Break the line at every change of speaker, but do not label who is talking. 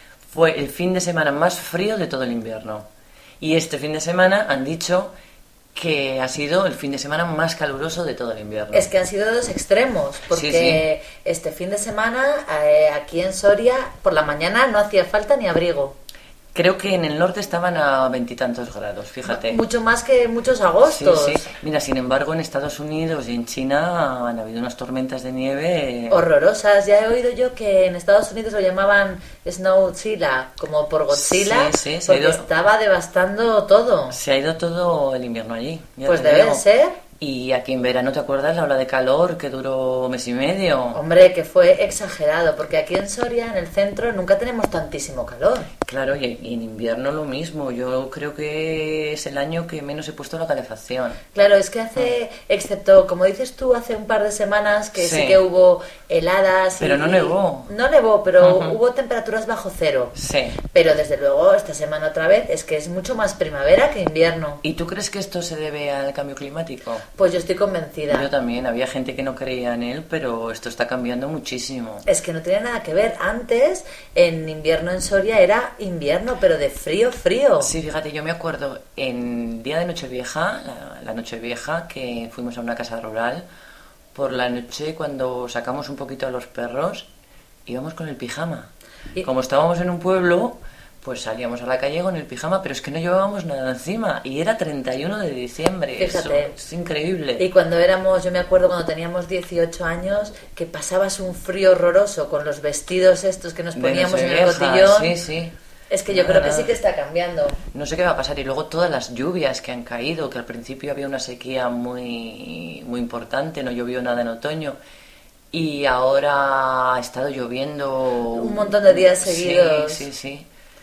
fue el fin de semana más frío de todo el invierno. Y este fin de semana han dicho que ha sido el fin de semana más caluroso de todo el invierno.
Es que han sido dos extremos, porque este fin de semana eh, aquí en Soria por la mañana no hacía falta ni abrigo.
Creo que en el norte estaban a veintitantos grados, fíjate.
Mucho más que muchos agostos.
Sí, sí. Mira, sin embargo, en Estados Unidos y en China han habido unas tormentas de nieve.
Horrorosas. Ya he oído yo que en Estados Unidos lo llamaban Snowzilla, como por Godzilla,
Sí, sí, se ha
porque
ido-
estaba devastando todo.
Se ha ido todo el invierno allí. ya
Pues
te
debe
digo.
ser.
Y aquí en verano, ¿te acuerdas la ola de calor que duró mes y medio?
Hombre, que fue exagerado, porque aquí en Soria, en el centro, nunca tenemos tantísimo calor.
Claro, y y en invierno lo mismo. Yo creo que es el año que menos he puesto la calefacción.
Claro, es que hace, excepto, como dices tú, hace un par de semanas que sí,
Ah. Sí.
que hubo heladas. y-
Pero no nevó.
No nevó, pero
Ujú.
hubo temperaturas bajo cero.
Sí.
Pero desde luego, esta semana otra vez, es que es mucho más primavera que invierno.
¿Y tú crees que esto se debe al cambio climático?
Pues yo estoy convencida.
Yo también, había gente que no creía en él, pero esto está cambiando muchísimo.
Es que no tiene nada que ver. Antes, en invierno en Soria era invierno, pero de frío, frío.
Sí, fíjate, yo me acuerdo en día de Nochevieja, la, la Nochevieja, que fuimos a una casa rural, por la noche cuando sacamos un poquito a los perros, íbamos con el pijama.
Y-
Como estábamos en un pueblo, pues salíamos a la calle con el pijama, pero es que no llevábamos nada encima y era 31 de diciembre. eso
Fíjate.
es increíble.
Y cuando éramos, yo me acuerdo cuando teníamos 18 años, que pasabas un frío horroroso con los vestidos estos que nos
De
poníamos en el
Nochevieja,
cotillón.
Sí, sí.
Es que yo
Nada,
creo que
nada.
sí que está cambiando.
No sé qué va a pasar. Y luego todas las lluvias que han caído, que al principio había una sequía muy, muy importante, no llovió nada en otoño. Y ahora ha estado lloviendo.
Un montón de días seguidos.
Sí, sí, sí.